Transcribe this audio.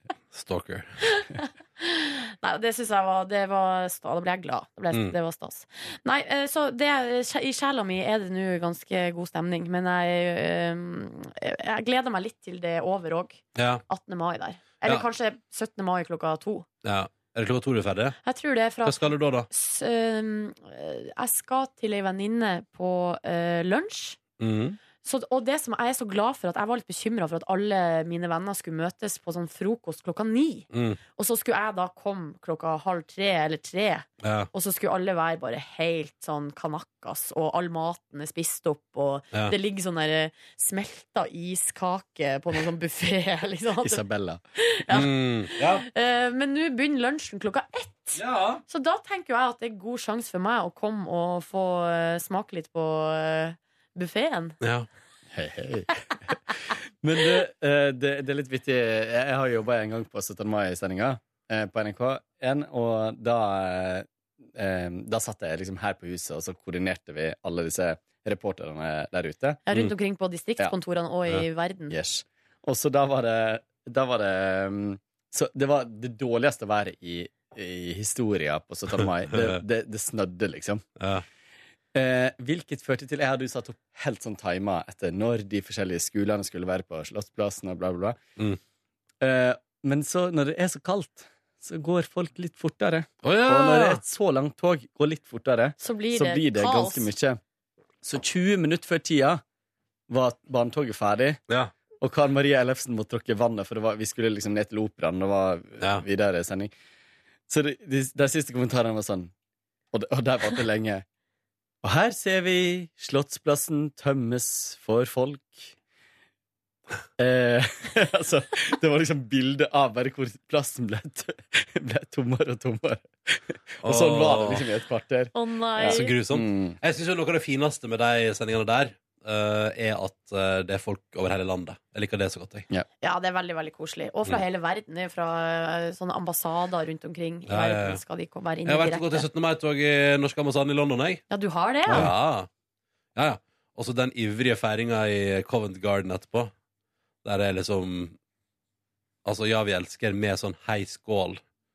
Stalker. Nei, det syns jeg var Det var stas. Da ble jeg glad. Det, ble, Mm. det var stas. Nei, eh, så det, eh, i sjela mi er det nå ganske god stemning, men jeg, eh, jeg gleder meg litt til det er over òg. Ja. 18. mai der. Eller Ja. kanskje 17. mai klokka to. ja. Er det klokka to du er ferdig? Jeg tror det er fra Hva skal du da, da? S- øhm, øh, jeg skal til ei venninne på øh, lunsj. Mm. Mhm. Så, og det som jeg er så glad for at jeg var litt bekymra for at alle mine venner skulle møtes på sånn frokost klokka ni. Mm. Og så skulle jeg da komme klokka halv tre eller tre, Ja. og så skulle alle være bare helt sånn kanakkas, og all maten er spist opp, og Ja. det ligger sånn der smelta iskake på noen sånn buffé, liksom. Isabella. Ja. Mm. ja. Eh, Men nå begynner lunsjen klokka ett. Så da tenker jo jeg at det er god sjanse for meg å komme og få eh, smake litt på uh, buffeen. Ja. Hei, hei. Men du, eh, det, det er litt vittig. Jeg, jeg har jobba en gang på 17. mai-sendinga eh, på NRK1, og da eh, eh, Da satt jeg liksom her på huset, og så koordinerte vi alle disse reporterne der ute. Ja, rundt omkring på distriktskontorene og i Ja. verden. Yes. Og så da var det Da var det mm, Så det var det dårligste været i, i historia på 17. mai. Det, det, det snødde, liksom. Eh, hvilket førte til Jeg hadde jo satt opp helt sånn timer etter når de forskjellige skolene skulle være på Slottsplassen og bla, bla, bla. Mm. Eh, men så, når det er så kaldt, så går folk litt fortere. Å ja! Og når det er et så langt tog går litt fortere, Så blir det kaos. ganske mye. Så 20 minutter før tida var barnetoget ferdig. Og Karen Marie Ellefsen måtte tråkke vannet, for det var, vi skulle liksom ned til operaen. Det var videre sending. Så de, de, de siste kommentarene var sånn Og, det- og der varte det lenge. Og her ser vi Slottsplassen tømmes for folk. Eh, altså, det var liksom bilde av bare hvor plassen ble, t ble tommere og tommere. Og sånn var det liksom i et kvarter. Mm. Å nei. Så grusomt. Jeg syns noe av det fineste med de sendingene der, eh, er at eh, det er folk over hele landet. Jeg liker det så godt, jeg. Ja, det er veldig veldig koselig. Og fra Mm. hele verden. det er Fra eh, sånne ambassader rundt omkring i Ja, ja, ja. verden skal de ko- være Jeg inne har vært og gått til direkte. 17. mai-tog i norske ambassaden i London, jeg. Ja, du har det, Ja, ja? ja. ja, ja. Og så den ivrige feiringa i Covent Garden etterpå. Der det er liksom Altså, ja, vi elsker med sånn hei, skål